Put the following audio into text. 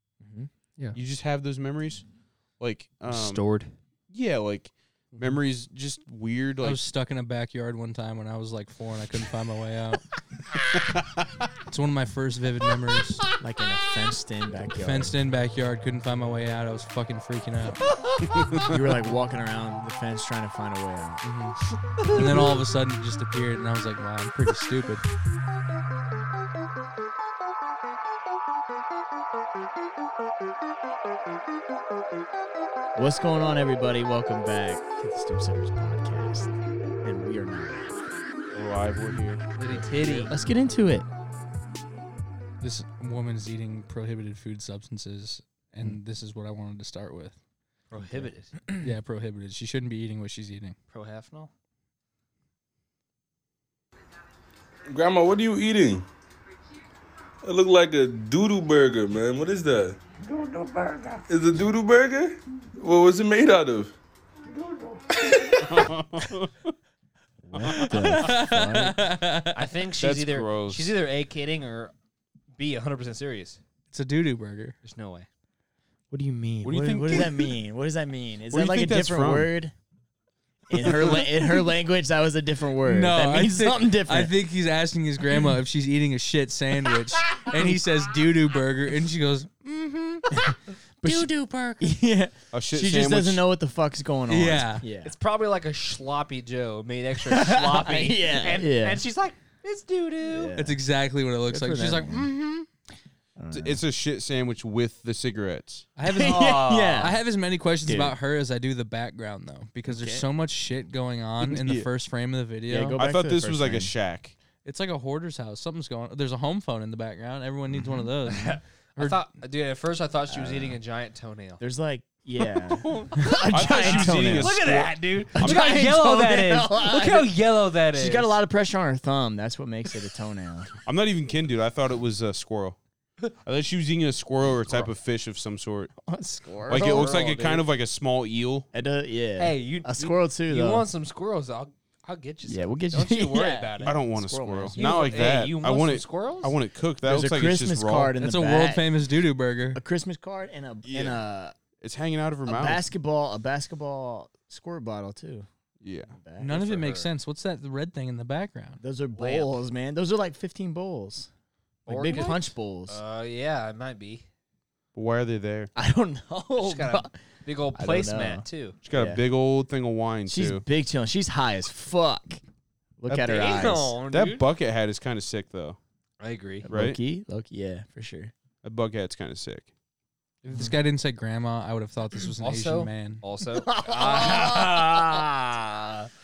hmm You just have those memories, like um, stored. Yeah, like Mm-hmm. memories, just weird. I Oh, Like was stuck in a backyard one time when I was like four and I couldn't find my way out. it's one of my first vivid memories. Like in a fenced in backyard. Fenced in backyard, couldn't find my way out. I was fucking freaking out. You were like walking around the fence trying to find a way out. Mhm. and then all of a sudden it just appeared and I was like, wow, I'm pretty stupid. What's going on, everybody? Welcome back to the Stoop Sitters podcast. And we are now. live, we're here. Litty titty. Let's get into it. This woman's eating prohibited food substances, Mm. and this is what I wanted to start with. Prohibited. yeah, prohibited. She shouldn't be eating what she's eating. Prohafnol? Grandma, what are you eating? It looked like a doodle burger, man. What is that? Doodle burger, Is it doodle burger? What was it made out of? doodle. What the fuck? I think she's That's either gross. she's either A kidding or B 100% serious. It's a doo doo burger. There's no way. What do you mean? What do you think- does that mean? What does that mean? Is Where do that you like a think that's different from? word? In her la- in her language, that was a different word. that I means think- something different. I think he's asking his grandma if she's eating a shit sandwich, and he says doo doo burger, and she goes, doo doo burger. Yeah, A shit she just sandwich. doesn't know what the fuck's going on. Yeah. yeah. It's probably like a sloppy Joe made extra sloppy. Yeah, and, yeah. and she's like, it's doo doo. "That's exactly what it looks Good like." for She's them, like, man. mm. It's- It's a shit sandwich with the cigarettes. "Mm, "I have as yeah. I have as many questions Dude. about her as I do the background, though, because there's so much shit going on in the Yeah. first frame of the video. go I back thought to the this first was like frame. a shack. It's like a hoarder's house. Something's going. There's a home phone in the background. Everyone needs one of those. I thought, dude, at first I thought she was eating a giant toantnail. There's like yeah, I thought she was eating a Look at squirrel. that, dude. Look how giant yellow that is. toenail. Look how yellow that is. she's got a lot of pressure on her thumb. That's what makes it a toenail. I'm not even kidding, dude. I thought it was a squirrel. I thought she was eating a squirrel or a type of fish of some sort. squirrel. Like it looks like a dude. kind of like a small eel. It does, yeah. Hey, you a squirrel too You, though. want some squirrels? I'll, I'll get you. yeah, we'll get you. Don't you worry yeah. about it. I don't want Squirrel a squirrel. mouse. You- Not like hey, that. you I want want some it. squirrels? I want it cooked. That There's looks a like Christmas it's just raw. card in That's the a back. world famous doo doo burger. A Christmas card and a and a, It's hanging out of her a mouth. basketball a basketball squirt bottle too. yeah. Back. None of for it makes her. sense. What's that red thing in the background? Those are Lamp. bowls, man. Those are like 15 bowls, like big Organs? punch bowls. Uh, yeah, it might be. But why are they there? I don't know. She's got a bro. big old I don't know. placemat too. She's got Yeah. a big old thing of wine She's too. big chillin'. She's high as fuck. Look That at her eyes. Damn, That dude. bucket hat is kind of sick though. I agree. Right? Loki, Loki, yeah, for sure. That bucket hat's kind of sick. If this guy didn't say grandma, I would have thought this was an Also- Asian man. Also, uh, Ah.